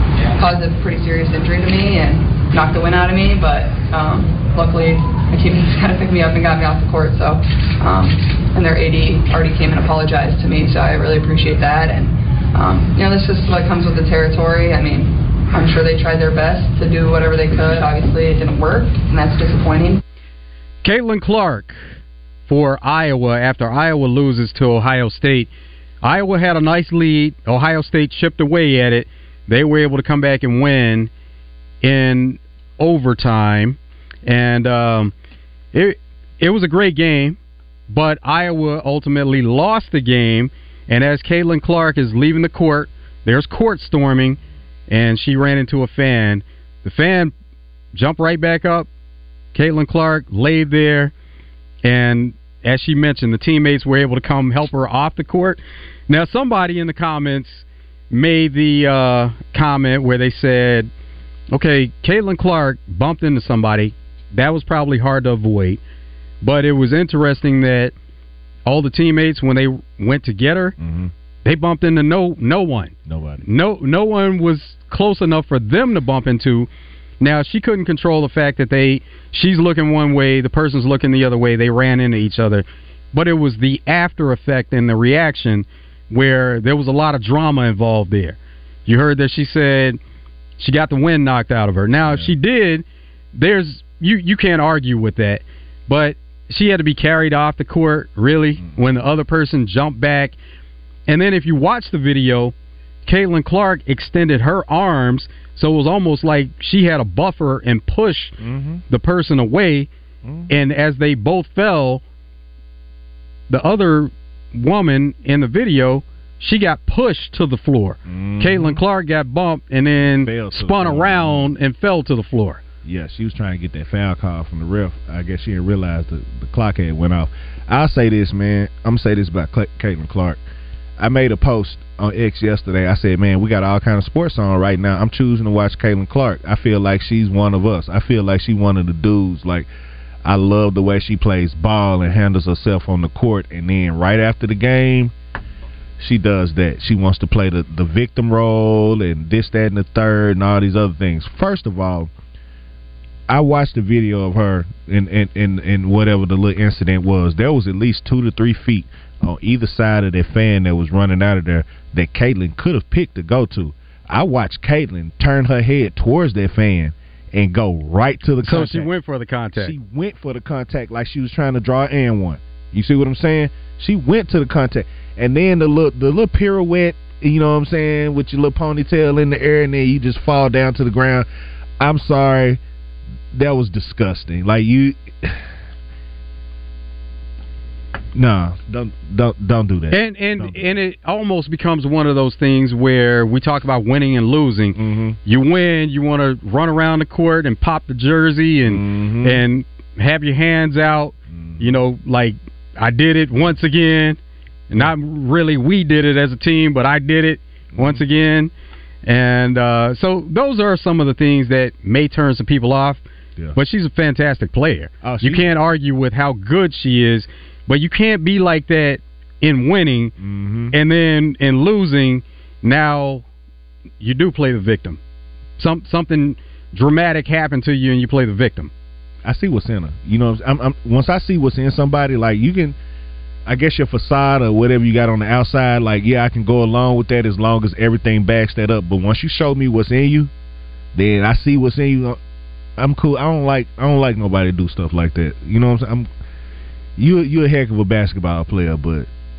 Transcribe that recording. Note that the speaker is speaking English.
caused a pretty serious injury to me and knocked the wind out of me, but um, luckily my teammates kind of picked me up and got me off the court. So, um, and their AD already came and apologized to me, so I really appreciate that. And um, you know, this is what comes with the territory. I mean, I'm sure they tried their best to do whatever they could. Obviously, it didn't work, and that's disappointing. Caitlin Clark for Iowa after Iowa loses to Ohio State. Iowa had a nice lead. Ohio State chipped away at it. They were able to come back and win in overtime, and um, it it was a great game. But Iowa ultimately lost the game, and as Caitlin Clark is leaving the court, there's court storming, and she ran into a fan. The fan jumped right back up. Caitlin Clark laid there, and as she mentioned, the teammates were able to come help her off the court. Now, somebody in the comments made the uh, comment where they said, okay, Caitlin Clark bumped into somebody. That was probably hard to avoid. But it was interesting that all the teammates, when they went to get her, mm-hmm. They bumped into no no one. Nobody. No no one was close enough for them to bump into. Now she couldn't control the fact that they she's looking one way, the person's looking the other way. They ran into each other, but it was the after effect and the reaction where there was a lot of drama involved there. You heard that she said she got the wind knocked out of her. Now, if she did, there's you you can't argue with that, but she had to be carried off the court really mm-hmm. when the other person jumped back. And then if you watch the video, Caitlin Clark extended her arms, so it was almost like she had a buffer and pushed Mm-hmm. the person away. And as they both fell, the other woman in the video, she got pushed to the floor. Caitlin Clark got bumped and then to the spun around and fell to the floor. Yeah, she was trying to get that foul call from the ref. I guess she didn't realize the, the clock had went off. I'll say this, man. I'm gonna say this about Caitlin Clark. I made a post on X yesterday. I said, man, we got all kind of sports on right now. I'm choosing to watch Caitlin Clark. I feel like she's one of us. I feel like she's one of the dudes. Like I love the way she plays ball and handles herself on the court. And then right after the game, she does that. She wants to play the, the victim role and this, that, and the third, and all these other things. First of all, I watched the video of her in, in, in whatever the little incident was. There was at least two to three feet on either side of that fan that was running out of there that Caitlin could have picked to go to. I watched Caitlin turn her head towards that fan and go right to the So contact. So she went for the contact. She went for the contact like she was trying to draw and one. You see what I'm saying? She went to the contact, and then the little the little pirouette. You know what I'm saying? With your little ponytail in the air, and then you just fall down to the ground. I'm sorry, that was disgusting. Like you, No, don't don't don't do that. And and and it almost becomes one of those things where we talk about winning and losing. Mm-hmm. You win, you want to run around the court and pop the jersey and Mm-hmm. and have your hands out. You know, like I did it once again. Not really we did it as a team, but I did it Mm-hmm. once again. And uh, so those are some of the things that may turn some people off. Yeah. But she's a fantastic player. Oh, you can't argue with how good she is, but you can't be like that in winning Mm-hmm. and then in losing. Now you do play the victim. Some something dramatic happened to you and you play the victim. I see what's in her. You know, I'm, I'm, once I see what's in somebody, like you can, I guess your facade or whatever you got on the outside, like yeah, I can go along with that as long as everything backs that up. But once you show me what's in you, then I see what's in you. I'm cool. I don't like I don't like nobody to do stuff like that. You know what I'm saying? You you a heck of a basketball player, but